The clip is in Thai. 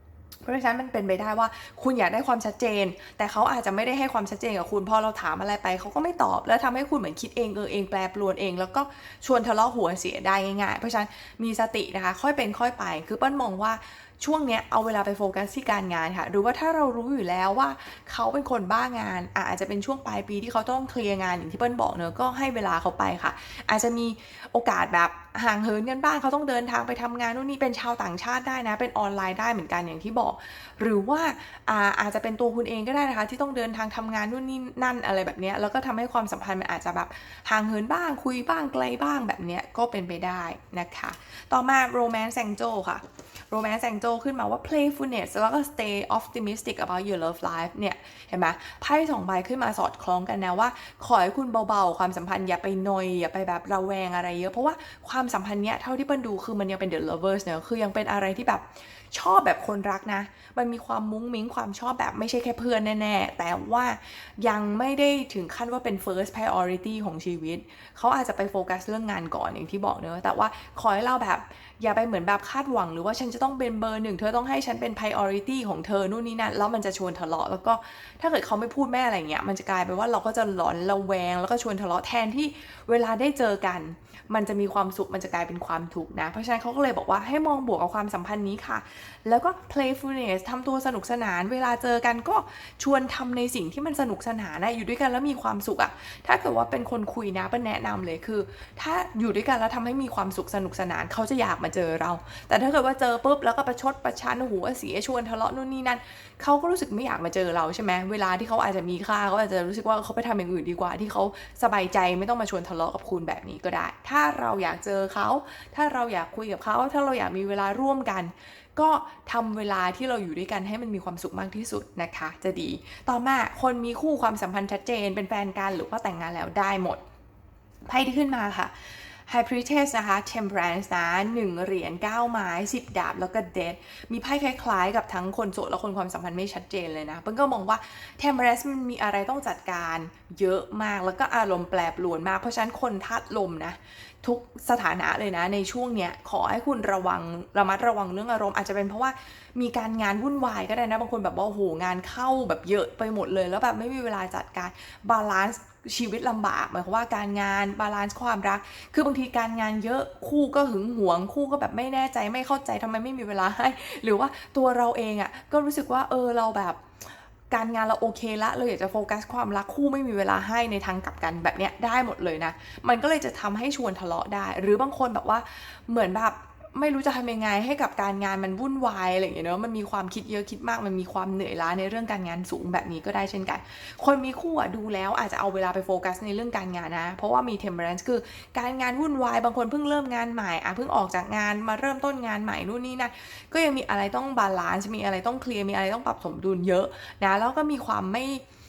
เพราะฉะนั้นมันเป็นไปได้ว่าคุณอยากได้ความชัดเจน แต่เขาอาจจะไม่ได้ให้ความชัดเจนกับคุณพอเราถามอะไรไปเขาก็ไม่ตอบ แล้วทำให้คุณเหมือนคิดเองเออเองแปรปรวนเอง แล้วก็ชวนทะเลาะหัวเสียได้ง่ายๆ เพราะฉะนั้นมีสตินะคะ ค่อยเป็นค่อยไป คือเปิ้ลมองว่า ช่วงเนี้ยเอาเวลาไปโฟกัสที่การงานค่ะ หรือว่าถ้าเรารู้อยู่แล้วว่าเขาเป็นคนบ้างาน อาจจะเป็นช่วงปลายปีที่เขาต้องเคลียร์งานอย่างที่เปิ้ลบอกเนอะก็ให้เวลาเขาไปค่ะ อาจจะมีโอกาสแบบห่างเหินกันบ้างเขาต้องเดินทางไปทำงานนู่นนี่เป็นชาวต่างชาติได้นะ เป็นออนไลน์ได้เหมือนกันอย่างที่บอก หรือว่าอาอาจจะเป็นตัวคุณเองก็ได้นะคะ ที่ต้องเดินทางทำงานนู่นนี่นั่นอะไรแบบนี้แล้วก็ทำให้ความสัมพันธ์มันอาจจะแบบห่างเหินบ้างคุยบ้างไกลบ้างแบบนี้ก็เป็นไปได้นะคะ ต่อมา romance angel ค่ะ romance angel ขึ้นมาว่า playfulness แล้วก็ stay optimistic about your love life เนี่ย เห็นไหมไพ่สองใบขึ้นมาสอดคล้องกันนะว่า ขอให้คุณเบาๆ ความสัมพันธ์อย่าไปนอยอย่าไปแบบระแวงอะไรเยอะ เพราะว่าความสัมพันธ์เนี้ยเท่าที่เปิ้ลดูคือมันยังเป็น the lovers เนอะคือยังเป็นอะไรที่แบบชอบแบบคนรักนะ มันมีความมุ้งมิ้งความชอบแบบไม่ใช่แค่เพื่อนแน่ๆ แต่ว่ายังไม่ได้ถึงขั้นว่าเป็น first priority ของชีวิต เขาอาจจะไปโฟกัสเรื่องงานก่อนอย่างที่บอกเนอะแต่ว่าขอให้เราแบบ อย่าไปเหมือนแบบคาดหวังหรือว่าฉันจะต้องเป็นเบอร์หนึ่งเธอต้องให้ฉันเป็น priority ของเธอนู่นนี่นั่นแล้วมันจะชวนทะเลาะแล้วก็ถ้าเกิดเขาไม่พูดแม่อะไรเงี้ยมันจะกลายเป็นว่าเราก็จะหลอนระแวง แล้วก็ชวนทะเลาะแทนที่เวลาได้เจอกัน มันจะมีความสุขมันจะกลายเป็นความทุกข์นะ เพราะฉะนั้นเขาก็เลยบอกว่าให้มองบวกกับความสัมพันธ์นี้ค่ะ แล้วก็ playfulness ทำตัวสนุกสนาน เวลาเจอกันก็ชวนทำในสิ่งที่มันสนุกสนานนะอยู่ด้วยกันแล้วมีความสุขอะถ้าเกิดว่าเป็นคนคุยนะเป็นแนะนำเลยคือ ถ้าอยู่ด้วยกันแล้วทำให้มีความสุขสนุกสนานเขาจะอยากมาเจอเรา แต่ถ้าเกิดว่าเจอปุ๊บแล้วก็ประชดประชันหัวเสียชวนทะเลาะนู่นนี่นั่นเขาก็รู้สึกไม่อยากมาเจอเราใช่ไหมเวลาที่เขาอาจจะมีค่าเขาอาจจะรู้สึกว่าเขาไปทำอย่างอื่นดีกว่าที่เขาสบายใจไม่ต้องมาชวนทะเลาะกับคุณแบบนี้ก็ได้ ถ้าาเราอยากเจอเขา ถ้าเราอยากคุยกับเขา ถ้าเราอยากมีเวลาร่วมกัน ก็ทำเวลาที่เราอยู่ด้วยกันให้มันมีความสุขมากที่สุดนะคะ จะดี ต่อมาคนมีคู่ความสัมพันธ์ชัดเจน เป็นแฟนกันหรือว่าแต่งงานแล้วได้หมดไพ่ที่ขึ้นมาค่ะ High Priestess นะคะ Temperance นะหนึ่งเหรียญ9ไม้ 10 ดาบ แล้วก็ Death มีไพ่คล้ายๆ กับทั้งคนโสดและคนความสัมพันธ์ไม่ชัดเจนเลยนะเปิ้ลก็มองว่า Temperance มันมีอะไรต้องจัดการเยอะมากแล้วก็อารมณ์แปรปรวนมาก เพราะฉะนั้นคนธาตุลมนะทุกสถานะเลยนะในช่วงเนี้ยขอให้คุณระวังระมัดระวังเรื่องอารมณ์อาจจะเป็นเพราะว่ามีการงานวุ่นวายก็ได้นะบางคนแบบว่าโอ้โหงานเข้าแบบเยอะไปหมดเลย แล้วแบบไม่มีเวลาจัดการบาลานซ์ ชีวิตลำบากหมายความว่าการงานบาลานซ์ความรัก คือบางทีการงานเยอะคู่ก็หึงหวง คู่ก็แบบไม่แน่ใจไม่เข้าใจทำไมไม่มีเวลาให้ หรือว่าตัวเราเองอะ่ะก็รู้สึกว่าเออเราแบบการงานเราโอเคละเราอยากจะโฟกัสความรักคู่ไม่มีเวลาให้ในทางกลับกันแบบเนี้ยได้หมดเลยนะ มันก็เลยจะทำให้ชวนทะเลาะได้ หรือบางคนแบบว่าเหมือนแบบ ไม่รู้จะทำยังไงให้กับการงานมันวุ่นวายอะไรอย่างเงี้ยเนาะมันมีความคิดเยอะคิดมาก มันมีความเหนื่อยล้าในเรื่องการงานสูงแบบนี้ก็ได้เช่นกัน คนมีคู่อะดูแล้วอาจจะเอาเวลาไปโฟกัสในเรื่องการงานนะ เพราะว่ามี temperance คือการงานวุ่นวายบางคนเพิ่งเริ่มงานใหม่อะเพิ่งออกจากงานมาเริ่มต้นงานใหม่นู่นนี่นั่นก็ยังมีอะไรต้องบาลานซ์มีอะไรต้องเคลียร์มีอะไรต้องปรับสมดุลเยอะนะแล้วก็มีความไม่